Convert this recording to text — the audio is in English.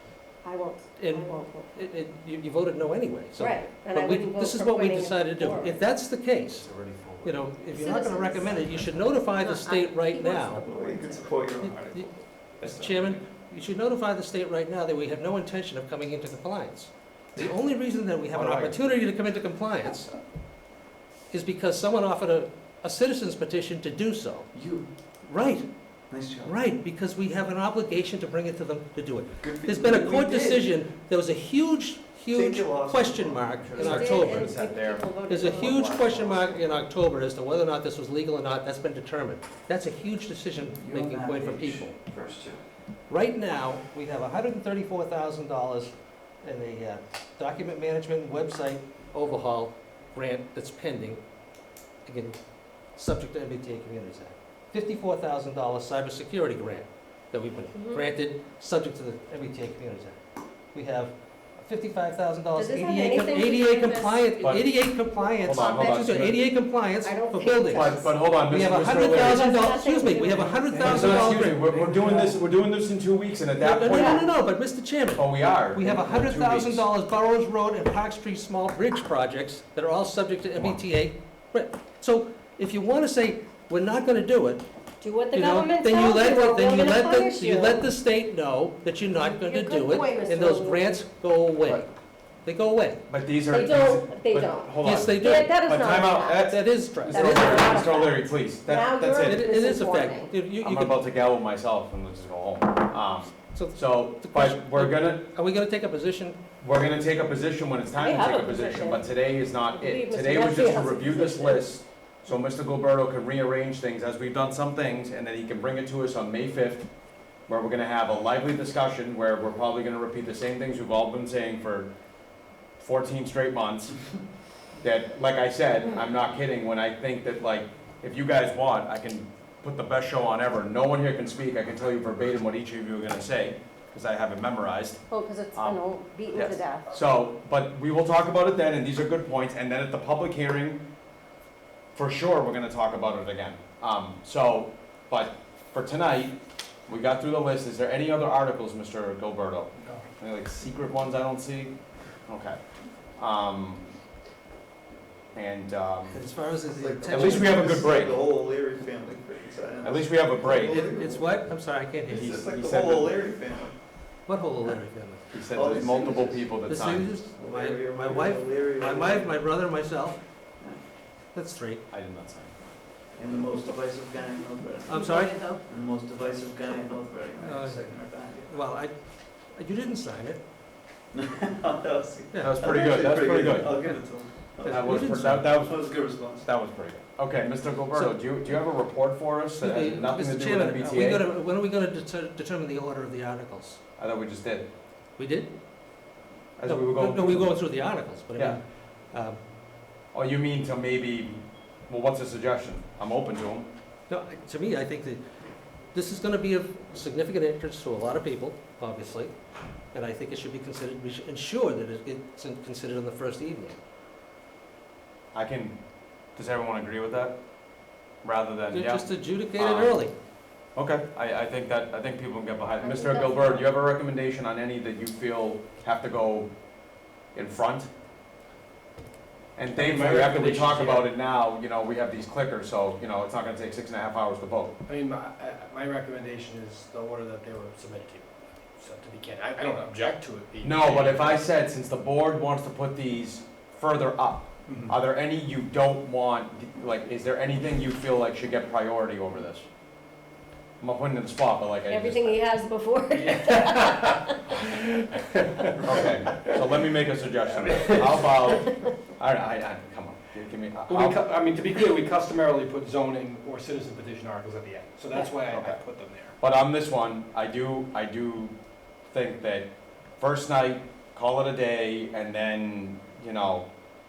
I won't, I And- won't vote. It, it, you you voted no anyway, so. Right, and I But we, wouldn't vote this is for what we putting it decided to do. forward. If that's the case, already you know, if you're not going to Citizens. recommend it, you should notify the state right now. Well, you can support your own You- article. Mr. Chairman? You should notify the state right now that we have no intention of coming into compliance. The only reason that we have an Why? opportunity to come into compliance is because someone offered a, a citizen's petition to do so. You, Right, nice job. right, because we have an obligation to bring it to them to do it. Good for There's you. been We- a we court did. decision, there was a huge, huge Take it off. question mark in They did, October. and Is that there? people voted There's a no. huge question mark in October as to whether or not this was legal or not, that's been determined. That's a huge You're on decision-making that point for page, people. First two. Right now, we have hundred and thirty-four thousand dollars in a uh, document management website overhaul grant that's pending, again, subject to MBTA Communities Act. Fifty-four thousand dollar cybersecurity grant that we've been Mhm. granted, subject to the MBTA Communities Act. We have fifty-five thousand dollars Does this have ADA, com- anything to ADA do with compliant, But- ADA compliance, Hold on, hold on, excuse me, Smith. ADA compliance I don't for think it buildings. But, but hold on, We Mr. have Mr. hundred O'Leary. thousand dollars, That's nothing excuse to me, do we have a with it. hundred Mr. thousand dollar Excuse me, grant. we're, we're doing this, we're doing this in two weeks, and at No, that no, point, no, no, no, but Mr. Chairman, oh, we are. we have in two hundred thousand weeks. dollars Burrows Road and Park Street small bridge projects that are all subject to Come on. MBTA. Right, so if you wanna say, we're not gonna do it, Do what the you know, government then tells you, you let, or the- then you we're gonna let, punish the you. you let the state know that you're not You're gonna good do boy, it, Mr. and those O'Leary. grants go away. Right. They go away. But these are. They don't, they but- don't. Hold on. Yes, they do. Yeah, That is But not time out, allowed. that's, That is, Mr. right. That it is O'Leary, not a Mr. O'Leary, please, Now that, that's you're- it. it is a fact. Misinforming. You- you- I'm you can- about to gavel myself and let's just go home. Um, so so, The question- but we're gonna, Are we gonna take a position? We're gonna take a position when it's We time to have take a a position, position. but today is not We it. was- Today was yes, just to yes. review this list, so Mr. Gilberto can rearrange things, as we've done some things, and then he can bring it to us on May fifth, where we're gonna have a lively discussion, where we're probably gonna repeat the same things we've all been saying for fourteen straight months. That, like I Mm-hmm. said, I'm not kidding, when I think that, like, if you guys want, I can put the best show on ever. No one here can speak, I can tell you verbatim what each of you are gonna say, because I have it memorized. Oh, because it's Um, been all beaten to yes. death. So, but we will talk about it then, and these are good points, and then at the public hearing, for sure, we're gonna talk about it again. Um, so, but for tonight, we got through the list, is there any other articles, Mr. Gilberto? Any like secret ones I don't see? Okay. Um, and, um, As far as the At least we have a good break. The whole O'Leary family brings that in. at least we have a break. It's what? I'm sorry, I can't hear It's you. just he like the said whole that- O'Leary family. What whole O'Leary family? He said there's multiple people that This signed. is, my, O'Leary, my O'Leary, wife, O'Leary, my O'Leary. wife, my brother, myself. That's three. I did not sign. And the most divisive guy in North Reading. I'm sorry? And the most divisive guy in North Reading, Uh, right, second or back. Well, I, you didn't sign it. That was- That was that's pretty good, actually that's pretty good. Uh, I'll give it to him. That You was, didn't that, that was That was a good response. That was pretty good. Okay, Mr. Gilberto, do you, do you have a report for us that has uh, nothing to Mr. do with Chairman, are we MBTA? gonna, when are we gonna deter- determine the order of the articles? I thought we just did, We did? as No, we were going. No, we were going through the articles, but I mean, um, Oh, you mean to maybe, well, what's a suggestion? I'm open to them. no, I- to me, I think that this is gonna be of significant interest to a lot of people, obviously. And I think it should be considered, we should ensure that it- it's considered on the first evening. I can, does everyone agree with that? Rather than, yeah, Just adjudicate it Um, early. okay, I, I think that, I think people can get behind. I it. think Mr. that's Gilberto, fine. do you have a recommendation on any that you feel have to go in front? And thankfully, after we talk recommendation is, yeah. about it now, you know, we have these clickers, so, you know, it's not gonna take six and a half hours to vote. I mean, my, I- my recommendation is the order that they were submitted to, so to be candid, I, I don't object to it being. No, but if I said, since the board wants to put these further up, Mhm. are there any you don't want, like, is there anything you feel like should get priority over this? I'm not putting you in the spot, but like, I just. Everything he has before. Okay, so let me make a suggestion. How about, all right, I, I, come on, give- give me, Well, we, I'll, cu- I mean, to be clear, we customarily put zoning or citizen petition articles at the end, so that's why I, I Okay. put them there. but on this one, I do, I do think that first night, call it a day, and then, you know,